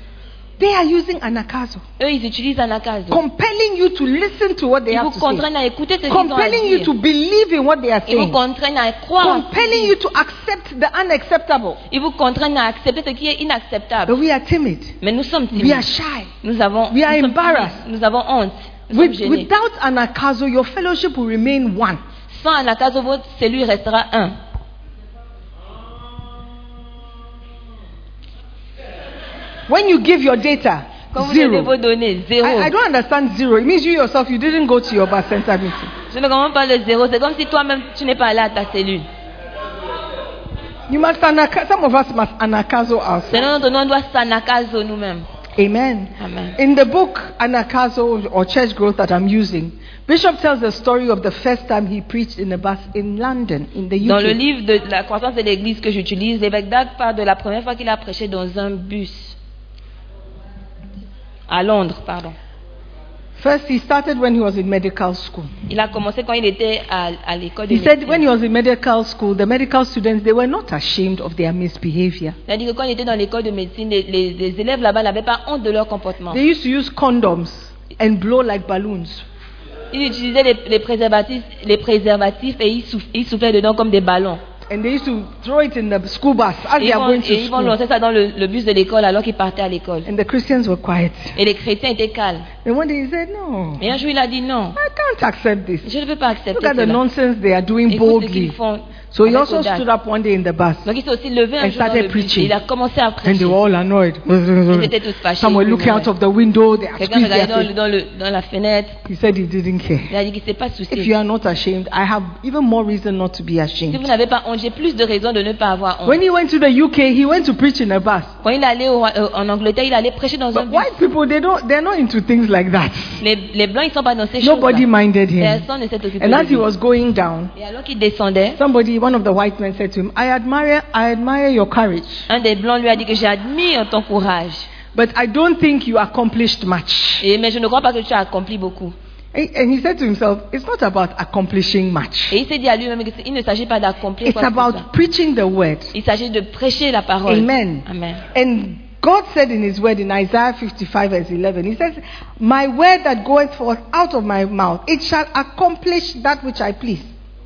They are using anakazo, Eux, ils utilisent anakazo. compelling you to listen to what they Ils have vous to say. contraignent à écouter ce qu'ils ont à compelling you dire. to believe in what they are Ils vous saying, contraignent à croire. à ce qu'ils compelling disent. you to accept the unacceptable. Ils vous contraignent à accepter ce qui est But inacceptable. we are timid, Mais nous sommes we are timides. shy. Nous avons, we are nous sommes embarrassed. timides. Nous avons honte. Nous sommes With, gênés. without anakazo, your fellowship will remain one. Sans Anakazo, votre cellule restera un. When you give your data, Quand vous donnez vos zero. données, zéro. I, I don't understand zero. It means you yourself, you didn't go to your bus center meeting. Je ne comprends pas le zéro. C'est comme si toi-même, tu n'es pas là à ta cellule. You must anaka- some of us must anakazo C'est ourselves. notre nom doit Sanakazo nous-mêmes. Amen. Amen. In the book Anakazo or Church Growth that I'm using, Bishop tells the story of the first time he preached in a bus in London, in the UK. Dans le livre de la croissance de l'église que j'utilise, l'évêque Dag parle de la première fois qu'il a prêché dans un bus. À Londres, pardon. First, he started when he was in medical school. Il a commencé quand il était à, à l'école de He said when he médecine. was in medical school, the medical students, they were not ashamed of their misbehavior. Il a dit que quand il était dans l'école de médecine, les, les- les élèves là-bas n'avaient pas honte de leur comportement. They used to use condoms and blow like balloons. Ils utilisaient les, les préservatifs, les préservatifs et ils, souff- ils soufflaient dedans comme des ballons. And they used to throw it in the school bus as Et they ils are vont, going et to ils vont school. lancer ça dans le, le bus de l'école alors qu'ils partaient à l'école. And the Christians were quiet. Et les chrétiens étaient calmes. And one day he said, No, Mais un jour, il a dit non, I can't accept this. je ne veux pas accepter Look at the cela. nonsense they are doing Écoute ce qu'ils boldly. font. So he avec also audace. stood up one day in the bus. Donc il s'est aussi levé un And jour dans started le bus et preaching. il a commencé à And they prêcher. were all annoyed. étaient tous fâchés. Some were looking out of the window, they are Quelqu'un squeezed their regardait dans, le- face. dans le- dans la fenêtre, He said he didn't care. il a dit qu'il ne s'est pas soucié. If you are not ashamed, I have even more reason not to be Si ashamed. vous n'avez pas honte, j'ai plus de raisons de ne pas avoir honte. When he went to the UK, he went to preach in a bus. Quand il allait au- euh, en Angleterre, il allait prêcher dans un But bus. white people, they don't, they're not into things like that. Les, les blancs, ils ne sont pas dans ces Nobody choses. minded him. Personne ne s'est occupé And de as he lui. was going down, Et alors qu'il descendait, somebody, one of the white men said to him, I admire, I admire your courage, un des blancs lui a dit que j'admire ton courage. but I don't think you accomplished much. Et, mais je ne crois pas que tu as accompli beaucoup. And and he said to himself, it's not about accomplishing much. Et il s'est dit à lui-même qu'il ne s'agit pas d'accomplir It's quoi que ce soit. about preaching the word. Il s'agit de prêcher la parole. Amen. Amen. And God said in His word in Isaiah 55, verse 11, He says, My word that goeth forth out of my mouth, it shall accomplish that which I please.